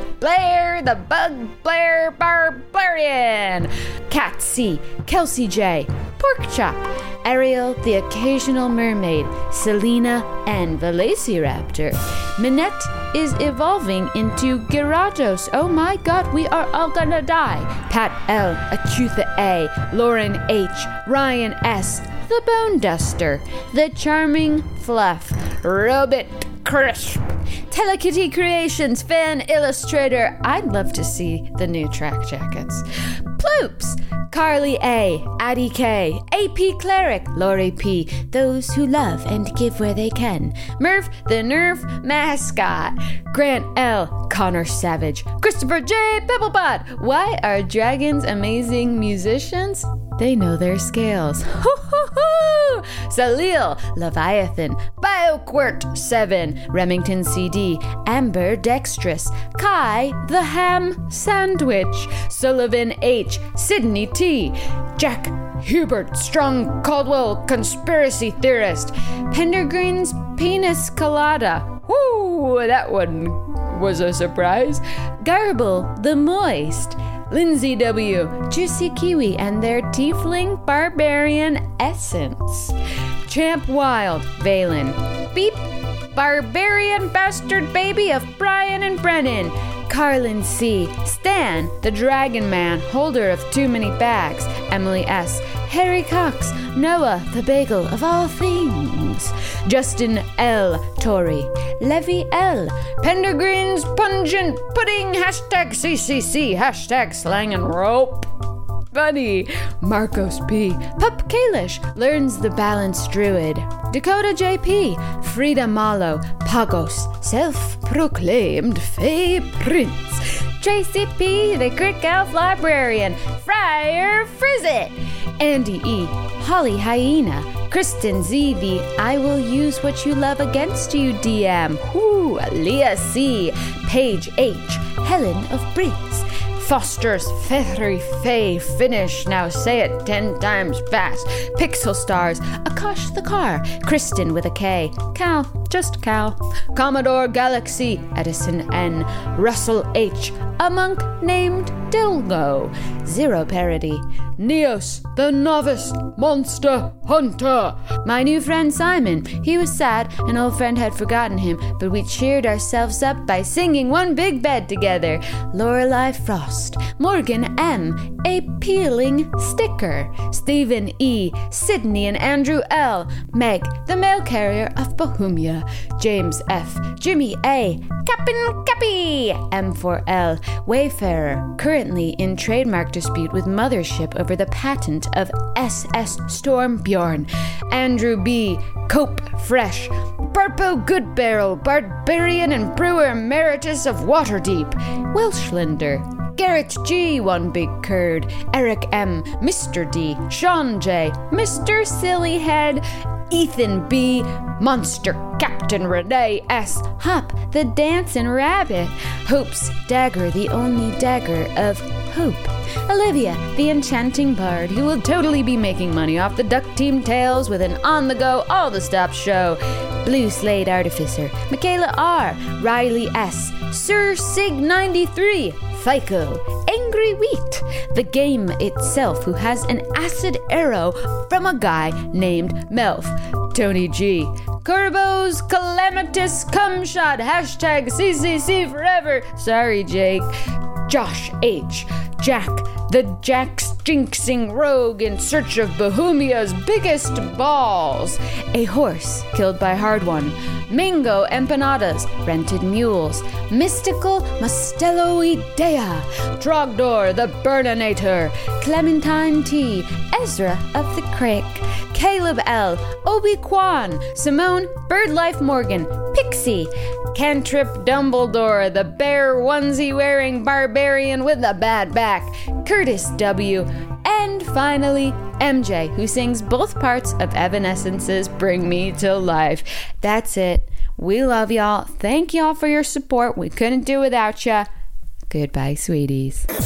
Blair the Bug Blair Barbarian, Cat C, Kelsey J, Pork Chop, Ariel the Occasional Mermaid, Selena, and Velociraptor. Minette is evolving into Gyarados. Oh my god, we are all gonna die. Pat L, Acutha A, Lauren H, Ryan S, The Bone Duster, The Charming Fluff, Robit Crisp. Telekitty Creations fan illustrator. I'd love to see the new track jackets. Ploops! Carly A, Addie K, AP Cleric, Lori P, those who love and give where they can. Merv, the Nerve mascot. Grant L, Connor Savage, Christopher J, Pebblebot. Why are dragons amazing musicians? They know their scales. Ho ho ho! Woo! Salil, Leviathan, BioQuirt 7, Remington CD, Amber Dextrous, Kai the Ham Sandwich, Sullivan H, Sydney T, Jack Hubert Strong Caldwell Conspiracy Theorist, Pendergreen's Penis Colada. Woo! That one was a surprise. Garble the Moist, Lindsay W., Juicy Kiwi and their Tiefling Barbarian Essence, Champ Wild, Valen, Beep, Barbarian Bastard Baby of Brian and Brennan, Carlin C., Stan, the Dragon Man, holder of too many bags, Emily S., Harry Cox, Noah, the bagel of all things, Justin L., Tory, Levy L., Pendergreen's pungent pudding, hashtag CCC, hashtag slang and rope. Buddy, Marcos P, Pup Kalish, Learns the Balanced Druid, Dakota JP, Frida Malo, Pagos, Self Proclaimed Fey Prince, JCP, the Crick Elf Librarian, Friar Frizzit, Andy E, Holly Hyena, Kristen Z, the I Will Use What You Love Against You DM, Whoo, Leah C, Paige H, Helen of Briggs, Foster's feathery fey finish. Now say it ten times fast. Pixel stars. Akash the car. Kristen with a K. Cow. Just cow. Commodore Galaxy. Edison N. Russell H. A monk named Dilgo. Zero parody. Neos the novice monster hunter. My new friend Simon. He was sad. An old friend had forgotten him, but we cheered ourselves up by singing one big bed together. Lorelei Frost, Morgan M, a peeling sticker, Stephen E, Sydney and Andrew L, Meg, the mail carrier of Bohemia, James F, Jimmy A, Captain Cappy, M4L, Wayfarer, currently in trademark dispute with Mothership over the patent of SS Storm Bjorn, Andrew B, Cope Fresh, Burpo Good Barrel, Barbarian and Brewer Emeritus of Waterdeep, Welshlinder, Garrett G, One Big Curd, Eric M, Mr. D, Sean J, Mr. Sillyhead, Ethan B, Monster Captain Renee S, Hop, the Dancing Rabbit, Hope's Dagger, the only dagger of hope, Olivia, the enchanting bard who will totally be making money off the Duck Team Tales with an on the go, all the stop show, Blue Slade Artificer, Michaela R, Riley S, Sir Sig 93, FICO, Angry Wheat, the game itself, who has an acid arrow from a guy named Melf, Tony G, Curbo's Calamitous Cum Shot, hashtag CCC forever, sorry Jake, Josh H, Jack, the Jack's jinxing rogue in search of Bohemia's biggest balls, a horse killed by hard one, mango empanadas, rented mules, mystical Mustello Idea, Drogdor the Burninator, Clementine T, Ezra of the Crick, Caleb L, Obi Kwan, Simone Birdlife Morgan, Pixie, Cantrip Dumbledore, the bear onesie wearing barbarian with a bad back, Curtis W, and finally, MJ, who sings both parts of Evanescence's Bring Me to Life. That's it. We love y'all. Thank y'all for your support. We couldn't do without ya. Goodbye, sweeties.